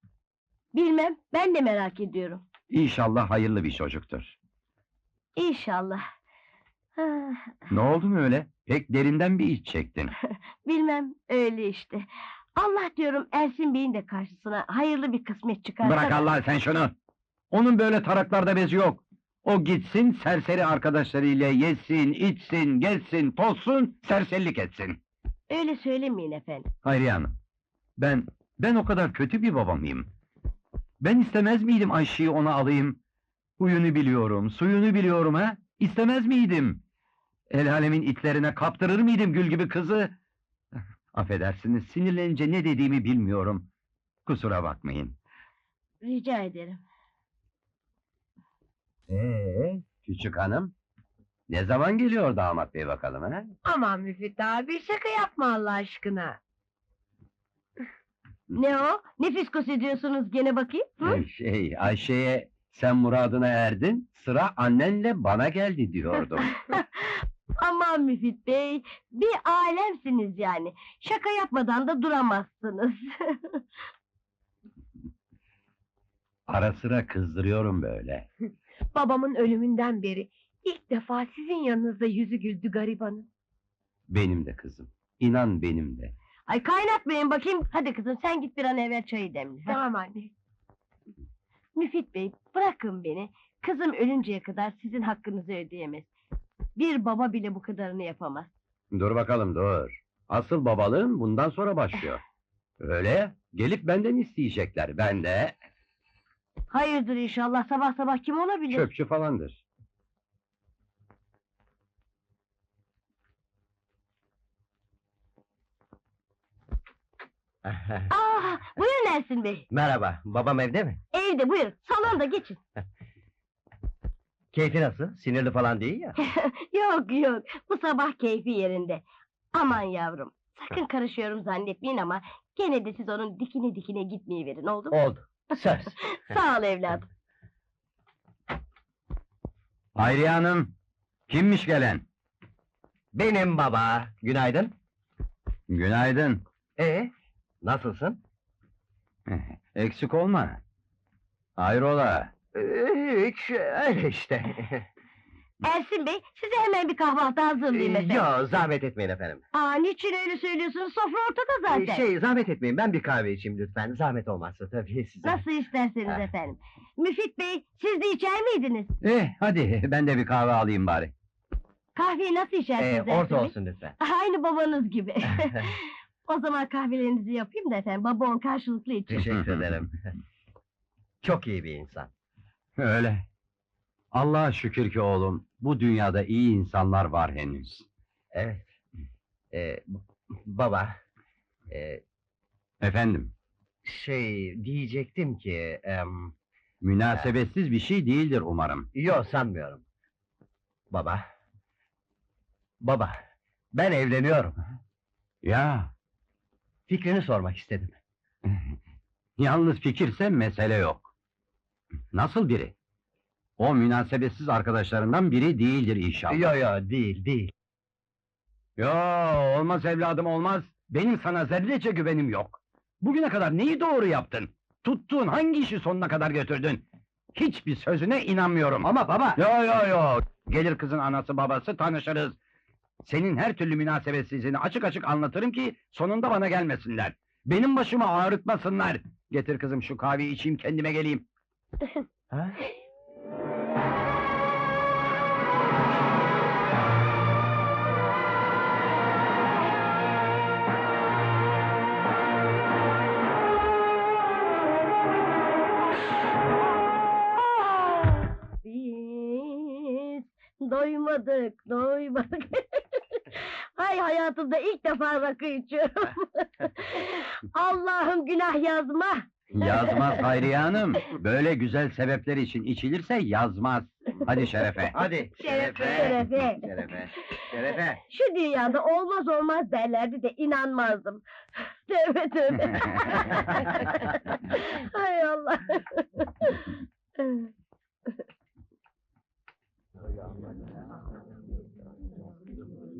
Bilmem, ben de merak ediyorum. İnşallah hayırlı bir çocuktur. İnşallah. Ah, Ne oldu mu öyle? Pek derinden bir iç çektin. bilmem, öyle işte. Allah diyorum Ersin Bey'in de karşısına hayırlı bir kısmet çıkarsa... Bırak Allah sen şunu! Onun böyle taraklarda bezi yok. O gitsin serseri arkadaşlarıyla yesin, içsin, gezsin, tozsun, serserilik etsin. Öyle söylemeyin efendim. Hayriye Hanım, ben, ben o kadar kötü bir baba mıyım? Ben istemez miydim Ayşe'yi ona alayım? Huyunu biliyorum, suyunu biliyorum ha? İstemez miydim? El alemin itlerine kaptırır mıydım gül gibi kızı? Affedersiniz, sinirlenince ne dediğimi bilmiyorum. Kusura bakmayın. Rica ederim. Ee, küçük hanım, ne zaman geliyor damat bey bakalım ha? Aman Müfit abi şaka yapma Allah aşkına. Ne o? Ne fiskos ediyorsunuz gene bakayım? Hı? Şey, Ayşe'ye sen muradına erdin, sıra annenle bana geldi diyordum. Aman Müfit Bey, bir alemsiniz yani. Şaka yapmadan da duramazsınız. Ara sıra kızdırıyorum böyle. Babamın ölümünden beri ilk defa sizin yanınızda yüzü güldü garibanın. Benim de kızım. İnan benim de. Ay kaynatmayın bakayım. Hadi kızım sen git bir an evvel çayı demle. Tamam anne. Müfit Bey bırakın beni. Kızım ölünceye kadar sizin hakkınızı ödeyemez. Bir baba bile bu kadarını yapamaz. Dur bakalım dur. Asıl babalığın bundan sonra başlıyor. Öyle gelip benden isteyecekler. Ben de Hayırdır inşallah sabah sabah kim olabilir? çöpçü falandır. Aa, buyurun Ersin Bey. Merhaba, babam evde mi? Evde buyurun. Salonda geçin. Keyfi nasıl? Sinirli falan değil ya. yok yok. Bu sabah keyfi yerinde. Aman yavrum. Sakın karışıyorum zannetmeyin ama gene de siz onun dikine dikine gitmeyi verin oldu mu? Oldu. Söz. Sağ ol evladım. Hayriye Hanım, kimmiş gelen? Benim baba. Günaydın. Günaydın. Ee, nasılsın? Eksik olma. Hayrola? Ee, hiç öyle işte. Ersin Bey size hemen bir kahvaltı hazırlayayım efendim. Yo, zahmet etmeyin efendim. Aa niçin öyle söylüyorsunuz? Sofra ortada Ee, zaten. Şey, zahmet etmeyin. Ben bir kahve içeyim lütfen. Zahmet olmazsa tabii size. Nasıl isterseniz Ha. efendim. Müfit Bey siz de içer miydiniz? Eh, hadi ben de bir kahve alayım bari. Kahveyi nasıl Ee, içersiniz Ersin orta Bey? olsun lütfen. Aynı babanız gibi. O zaman kahvelerinizi yapayım da efendim. Baba oğul karşılıklı için. Teşekkür ederim. Çok iyi bir insan. Öyle. Allah'a şükür ki oğlum, bu dünyada iyi insanlar var henüz. Evet. Ee, baba, e, Efendim, şey diyecektim ki... em, münasebetsiz bir şey değildir umarım. Yok sanmıyorum. Baba. Baba. Ben evleniyorum. Ya, Fikrini sormak istedim. yalnız fikirse mesele yok. Nasıl biri? O münasebetsiz arkadaşlarından biri değildir inşallah. Yo yo değil değil. Yo, olmaz evladım olmaz. Benim sana zerrece güvenim yok. Bugüne kadar neyi doğru yaptın? Tuttuğun hangi işi sonuna kadar götürdün? Hiçbir sözüne inanmıyorum. Ama baba. Yo yo yo. Gelir kızın anası babası tanışırız. Senin her türlü münasebetsizliğini açık açık anlatırım ki sonunda bana gelmesinler. Benim başımı ağrıtmasınlar. Getir kızım şu kahveyi içeyim kendime geleyim. Ha? Biz doymadık, doymadık. Ay hayatımda ilk defa rakı içiyorum. Allah'ım günah yazma. Yazmaz Hayriye Hanım. Böyle güzel sebepler için içilirse yazmaz. Hadi şerefe. Hadi. Şerefe. Şerefe. Şerefe. Şerefe. Şu dünyada olmaz olmaz derlerdi de inanmazdım. Tövbe tövbe. Hay Allah.